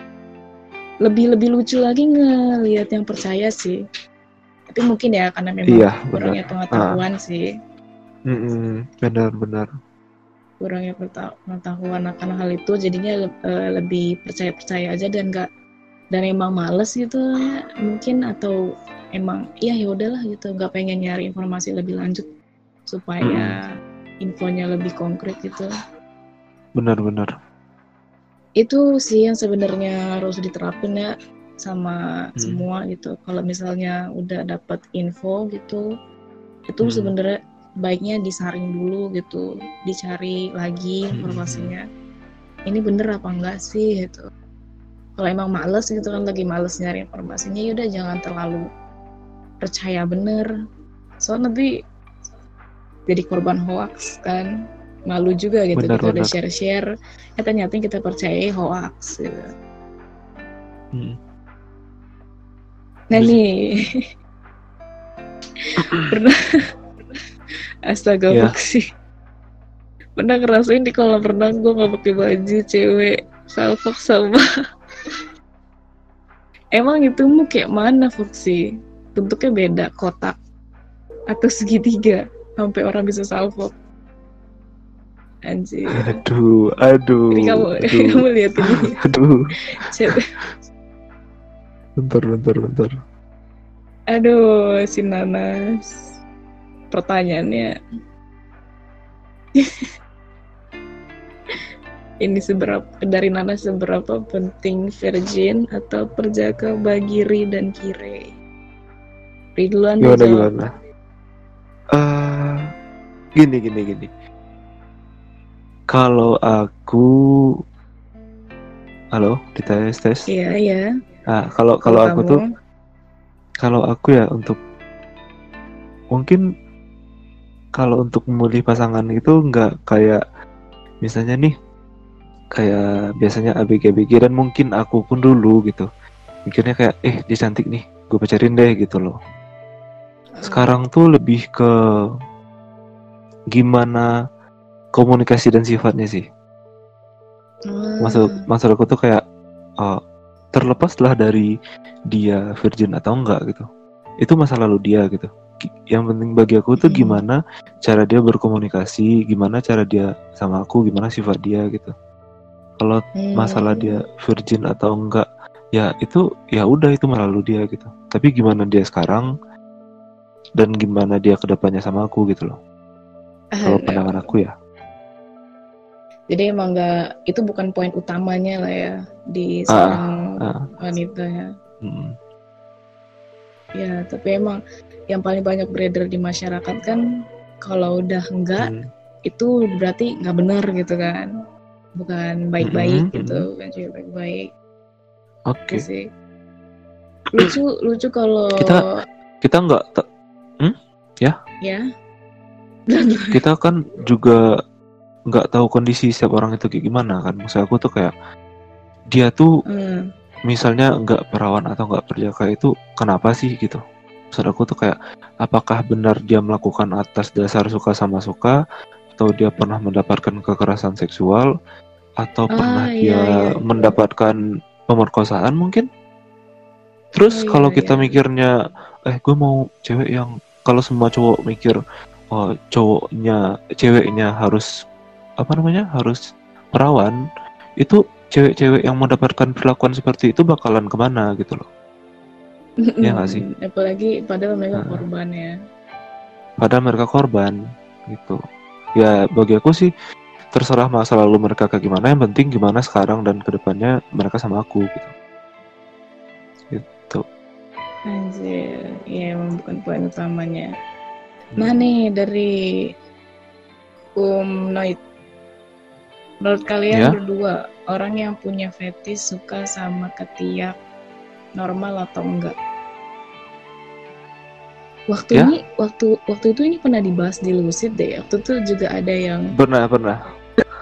lebih lebih lucu lagi ngelihat yang percaya sih. Tapi mungkin ya karena memang Iya kurangnya pengetahuan sih. Mm-mm, benar benar. Kurangnya pengeta- pengetahuan akan hal itu jadinya le- eh, lebih percaya-percaya aja dan enggak dan emang males gitu ya mungkin atau emang iya ya udahlah gitu nggak pengen nyari informasi lebih lanjut supaya infonya lebih konkret gitu Benar benar. itu sih yang sebenarnya harus diterapin ya sama Hmm. semua gitu kalau misalnya udah dapat info gitu itu Hmm. sebenarnya baiknya disaring dulu gitu dicari lagi Hmm. informasinya ini bener apa enggak sih gitu kalau emang males gitu kan lagi males nyari informasinya yaudah jangan terlalu percaya bener soalnya nanti jadi korban hoax kan malu juga gitu Benar, kita udah benar. share-share eh ternyata kita percayai hoax gitu. Mm. Nah Bisa. nih pernah astaga Iya. sih pernah ngerasain di kolam renang gue nggak pakai baju cewek salfok sama emang itu mau kayak mana Foxy bentuknya beda kotak atau segitiga sampai orang bisa salfok anjir Aduh, aduh. jadi kamu aduh, kamu lihat ini aduh. Bentar, bentar, bentar. Aduh, si Nanas. Pertanyaannya. Ini seberapa dari Nanas seberapa penting virgin atau perjaka bagi Ri dan Kire? Ri duluan Gimana gimana? Gini gini gini. Kalau aku, halo, dites tes. Iya, iya. Nah, kalau kalau aku tuh, kalau aku ya untuk mungkin kalau untuk memilih pasangan itu nggak kayak misalnya nih kayak biasanya ABG-ABG dan mungkin aku pun dulu gitu mikirnya kayak eh dia cantik nih gue pacarin deh gitu loh sekarang tuh lebih ke gimana komunikasi dan sifatnya sih? Ah, maksud maksud aku tuh kayak eh, terlepaslah dari dia virgin atau enggak gitu. Itu masa lalu dia gitu. Yang penting bagi aku tuh Hmm. gimana cara dia berkomunikasi gimana cara dia sama aku gimana sifat dia gitu. Kalau hmm. masalah dia virgin atau enggak ya itu ya udah itu masa lalu dia gitu. Tapi gimana dia sekarang dan gimana dia ke depannya sama aku gitu loh kalau pandangan aku ya Jadi emang nggak itu bukan poin utamanya lah ya di Ah, seorang ah. wanita ya. Mm, Ya, tapi emang yang paling banyak beredar di masyarakat kan kalau udah enggak mm, itu berarti nggak benar gitu kan. Bukan baik-baik Mhm, gitu, bukan cewek baik-baik oke gitu sih. Lucu lucu kalau Kita- kita nggak ta- ya. kita kan juga nggak tahu kondisi setiap orang itu kayak gimana kan maksud aku tuh kayak dia tuh Hmm, misalnya nggak perawan atau nggak perjaka itu kenapa sih gitu maksud aku tuh kayak apakah benar dia melakukan atas dasar suka sama suka atau dia pernah mendapatkan kekerasan seksual atau Ah, pernah iya, dia iya. mendapatkan pemerkosaan mungkin terus Oh, kalau iya, kita iya. mikirnya eh gue mau cewek yang kalau semua cowok mikir oh cowoknya ceweknya harus apa namanya harus perawan itu cewek-cewek yang mendapatkan perlakuan seperti itu bakalan ke mana gitu loh Iya nggak sih? Apalagi padahal mereka Ah. korban ya. padahal mereka korban gitu ya bagi aku sih terserah masa lalu mereka kayak gimana yang penting gimana sekarang dan ke depannya mereka sama aku gitu gitu Anjir, ya emang bukan poin utamanya. Nah nih dari Um Noit, menurut kalian Ya. berdua orang yang punya fetish suka sama ketiak normal atau enggak? Waktu Ya? ini, waktu waktu itu ini pernah dibahas di Lucid deh. Waktu itu juga ada yang Pernah, pernah.